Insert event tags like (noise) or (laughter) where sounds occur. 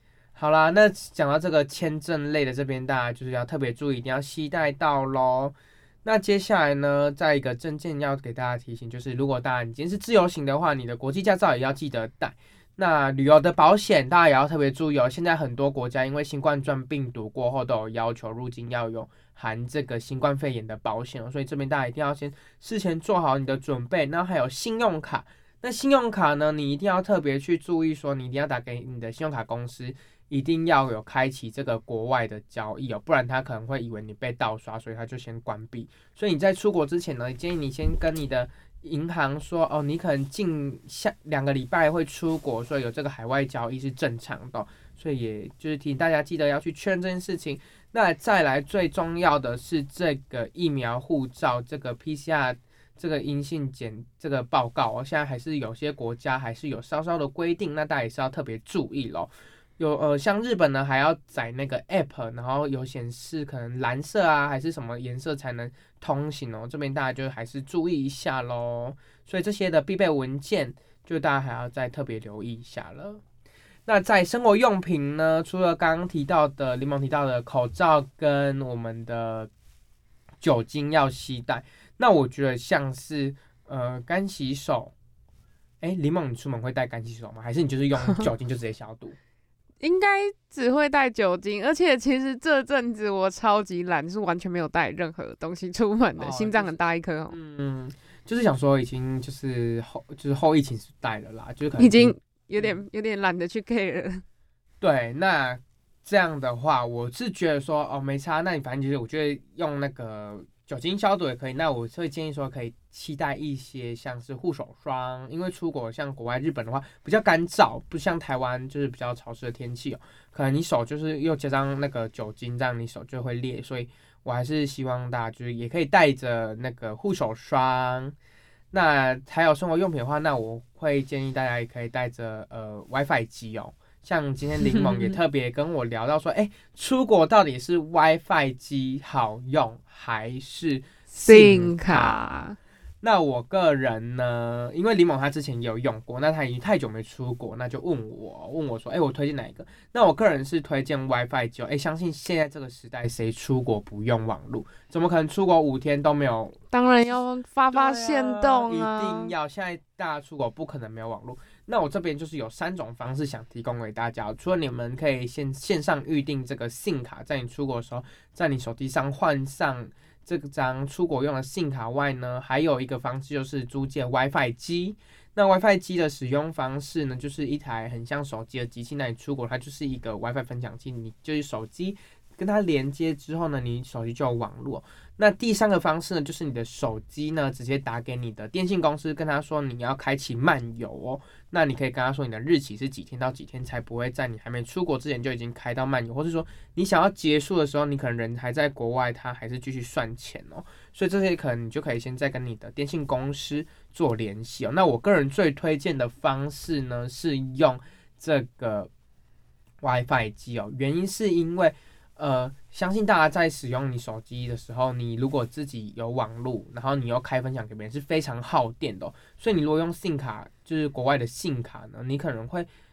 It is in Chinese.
好啦，那讲到这个签证类的这边，大家就是要特别注意，一定要携带到喽。那接下来呢，再一个证件要给大家提醒，就是如果大家你今天是自由行的话，你的国际驾照也要记得带。那旅游的保险大家也要特别注意哦。现在很多国家因为新冠状病毒过后都有要求入境要有含这个新冠肺炎的保险哦，所以这边大家一定要先事前做好你的准备。那还有信用卡，那信用卡呢，你一定要特别去注意说，你一定要打给你的信用卡公司，一定要有开启这个国外的交易哦，不然他可能会以为你被盗刷，所以他就先关闭。所以你在出国之前呢，建议你先跟你的银行说哦，你可能近下两个礼拜会出国，所以有这个海外交易是正常的、所以也就是提醒大家记得要去确认这件事情。那再来最重要的是这个疫苗护照，这个 PCR 这个阴性检这个报告哦，现在还是有些国家还是有稍稍的规定，那大家也是要特别注意咯。有呃，像日本呢，还要载那个 app，然后有显示可能蓝色啊，还是什么颜色才能通行哦。这边大家就还是注意一下喽。所以这些的必备文件，就大家还要再特别留意一下了。那在生活用品呢，除了刚刚提到的柠檬提到的口罩跟我们的酒精要携带，那我觉得像是呃干洗手。哎，柠檬，你出门会带干洗手吗？还是你就是用 (laughs) 酒精就直接消毒？应该只会带酒精，而且其实这阵子我超级懒，是完全没有带任何东西出门的，哦心脏很大一颗哦，嗯，就是想说已经就是后就是后疫情时代了啦，就是可能已经有点有点懒得去 care 了。(laughs) 对。那这样的话，我是觉得说哦没差，那你反正就是我觉得用那个酒精消毒也可以。那我会建议说，可以期待一些像是护手霜，因为出国像国外日本的话比较干燥，不像台湾就是比较潮湿的天气哦，可能你手就是又加上那个酒精，这样你手就会裂。所以我还是希望大家就是也可以带着那个护手霜。那还有生活用品的话，那我会建议大家也可以带着呃 WiFi 机哦。像今天柠檬 (laughs) 也特别跟我聊到说，哎，出国到底是 WiFi 机好用还是 SIM 卡？那我个人呢，因为李猛他之前有用过，那他已经太久没出国，那就问我问我说，哎，我推荐哪一个？那我个人是推荐 WiFi 九，哎，相信现在这个时代，谁出国不用网络？怎么可能出国五天都没有？当然要发发现动啊！一定要！现在大家出国不可能没有网络。那我这边就是有三种方式想提供给大家，除了你们可以线线上预定这个信卡，在你出国的时候，在你手机上换上。这张出国用的信卡外呢，还有一个方式就是租借 WiFi 机。那 WiFi 机的使用方式呢，就是一台很像手机的机器。那你出国，它就是一个 WiFi 分享器，你就是手机跟它连接之后呢，你手机就有网络。那第三个方式呢，就是你的手机呢，直接打给你的电信公司，跟他说你要开启漫游哦。那你可以跟他说你的日期是几天到几天，才不会在你还没出国之前就已经开到漫游，或者说你想要结束的时候，你可能人还在国外，他还是继续算钱哦。所以这些可能你就可以先再跟你的电信公司做联系哦。那我个人最推荐的方式呢，是用这个 WiFi 机哦，原因是因为。呃，相信大家在使用你手机的时候，你如果自己有网络，然后你又开分享给别人，是非常耗电的。所以你如果用信卡，就是国外的信卡呢，你可能会